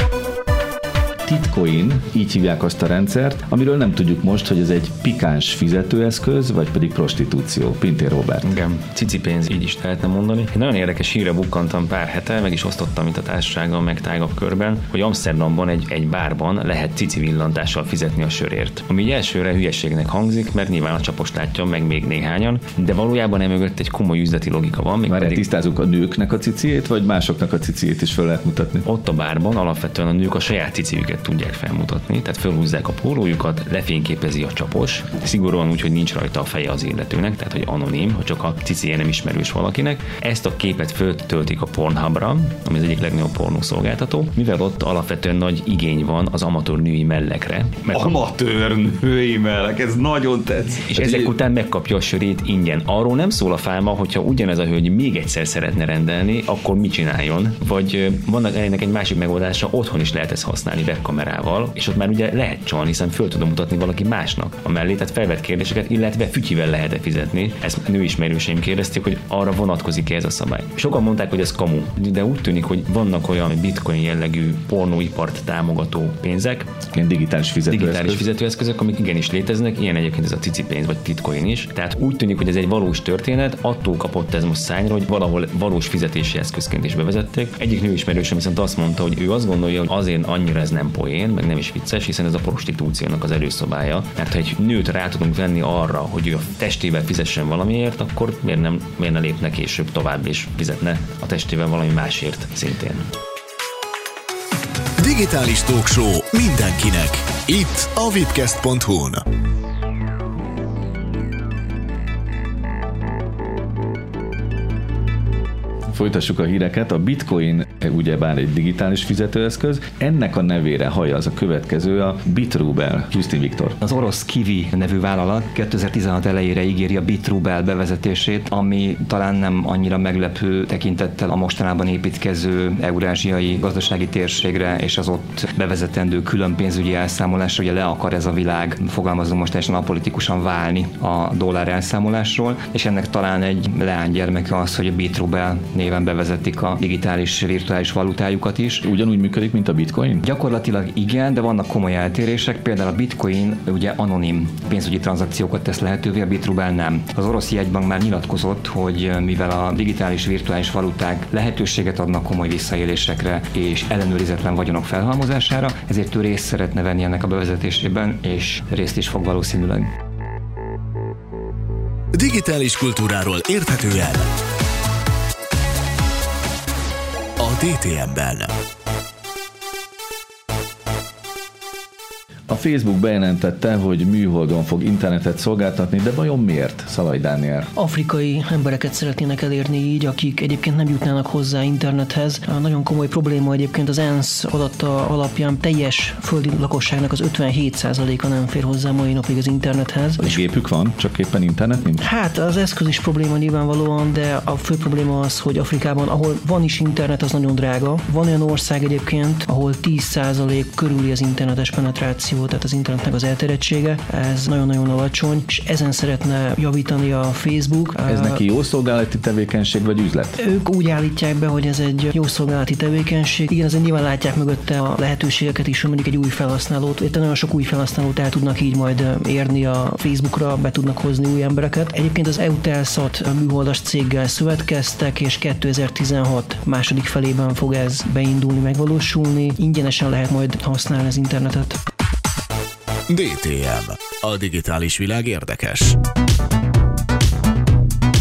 Titcoin, így hívják azt a rendszert, amiről nem tudjuk most, hogy ez egy pikáns fizetőeszköz, vagy pedig prostitúció. Pintér Robert. Igen, cici pénz, így is lehetne mondani. Egy nagyon érdekes hírre bukkantam pár hete, meg is osztottam itt a társasággal, meg tágabb körben, hogy Amsterdamban egy, egy bárban lehet cici villantással fizetni a sörért. Ami így elsőre hülyeségnek hangzik, mert nyilván a csapos látja meg még néhányan, de valójában emögött egy komoly üzleti logika van. Még Már pedig tisztázunk a nőknek a ciciét, vagy másoknak a ciciét is fel lehet mutatni? ott a bárban alapvetően a nők a saját ciciüket tudják felmutatni, tehát felhúzzák a pólójukat, lefényképezi a csapos, szigorúan úgy, hogy nincs rajta a feje az illetőnek, tehát hogy anonim, hogy csak a cicie nem ismerős valakinek. Ezt a képet föltöltik a Pornhubra, ami az egyik legnagyobb pornószolgáltató, mivel ott alapvetően nagy igény van az amatőr női mellekre. Mert Amatőr női mellek, ez nagyon tetszik. és ezek után megkapja a sörét ingyen. Arról nem szól a fáma, hogyha ugyanez a hölgy még egyszer szeretne rendelni, akkor mit csináljon? Vagy vannak ennek egy másik megoldása, otthon is lehet ezt használni, kamerával, és ott már ugye lehet csalni, hiszen föl tudom mutatni valaki másnak a mellé, tehát felvett kérdéseket, illetve fütyivel lehet fizetni. Ezt nőismerőseim kérdezték, hogy arra vonatkozik ez a szabály. Sokan mondták, hogy ez kamu, de úgy tűnik, hogy vannak olyan bitcoin jellegű pornóipart támogató pénzek, Ilyen digitális fizetőeszköz. digitális fizetőeszközök, amik igenis léteznek, ilyen egyébként ez a cici pénz vagy titcoin is. Tehát úgy tűnik, hogy ez egy valós történet, attól kapott ez most szányra, hogy valahol valós fizetési eszközként is bevezették. Egyik nő ismerősöm viszont azt mondta, hogy ő azt gondolja, hogy azért annyira ez nem poén, meg nem is vicces, hiszen ez a prostitúciónak az előszobája. Mert ha egy nőt rá tudunk venni arra, hogy ő a testével fizessen valamiért, akkor miért nem, miért ne lépne később tovább és fizetne a testével valami másért szintén. Digitális Talkshow mindenkinek. Itt a vipcast.hu-n. Folytassuk a híreket. A bitcoin ugyebár egy digitális fizetőeszköz. Ennek a nevére hallja az a következő, a Bitrubel. Justin Viktor. Az orosz Kiwi nevű vállalat 2016 elejére ígéri a Bitrubel bevezetését, ami talán nem annyira meglepő tekintettel a mostanában építkező eurázsiai gazdasági térségre és az ott bevezetendő külön pénzügyi elszámolásra, ugye le akar ez a világ, fogalmazom most teljesen apolitikusan válni a dollár elszámolásról, és ennek talán egy leánygyermeke az, hogy a Bitrubel néven bevezetik a digitális virtuális valutájukat is. Ugyanúgy működik, mint a bitcoin? Gyakorlatilag igen, de vannak komoly eltérések. Például a bitcoin ugye anonim pénzügyi tranzakciókat tesz lehetővé, a Bitrubel nem. Az orosz jegybank már nyilatkozott, hogy mivel a digitális virtuális valuták lehetőséget adnak komoly visszaélésekre és ellenőrizetlen vagyonok felhalmozására, ezért ő részt szeretne venni ennek a bevezetésében, és részt is fog valószínűleg. Digitális kultúráról érthetően a DTM-ben. A Facebook bejelentette, hogy műholdon fog internetet szolgáltatni, de vajon miért? Szalaj Dániel. Afrikai embereket szeretnének elérni így, akik egyébként nem jutnának hozzá internethez. A nagyon komoly probléma egyébként az ENSZ adatta alapján teljes földi lakosságnak az 57%-a nem fér hozzá mai napig az internethez. És gépük van, csak éppen internet nincs? Hát az eszköz is probléma nyilvánvalóan, de a fő probléma az, hogy Afrikában, ahol van is internet, az nagyon drága. Van olyan ország egyébként, ahol 10% körüli az internetes penetráció, tehát az internetnek az elterjedtsége, ez nagyon-nagyon alacsony, és ezen szeretne javítani a Facebook. Ez neki jó szolgálati tevékenység vagy üzlet? Ők úgy állítják be, hogy ez egy jó szolgálati tevékenység. Igen, azért nyilván látják mögötte a lehetőségeket is, hogy mondjuk egy új felhasználót, itt nagyon sok új felhasználót el tudnak így majd érni a Facebookra, be tudnak hozni új embereket. Egyébként az Eutelsat műholdas céggel szövetkeztek, és 2016 második felében fog ez beindulni, megvalósulni. Ingyenesen lehet majd használni az internetet. DTM. A digitális világ érdekes.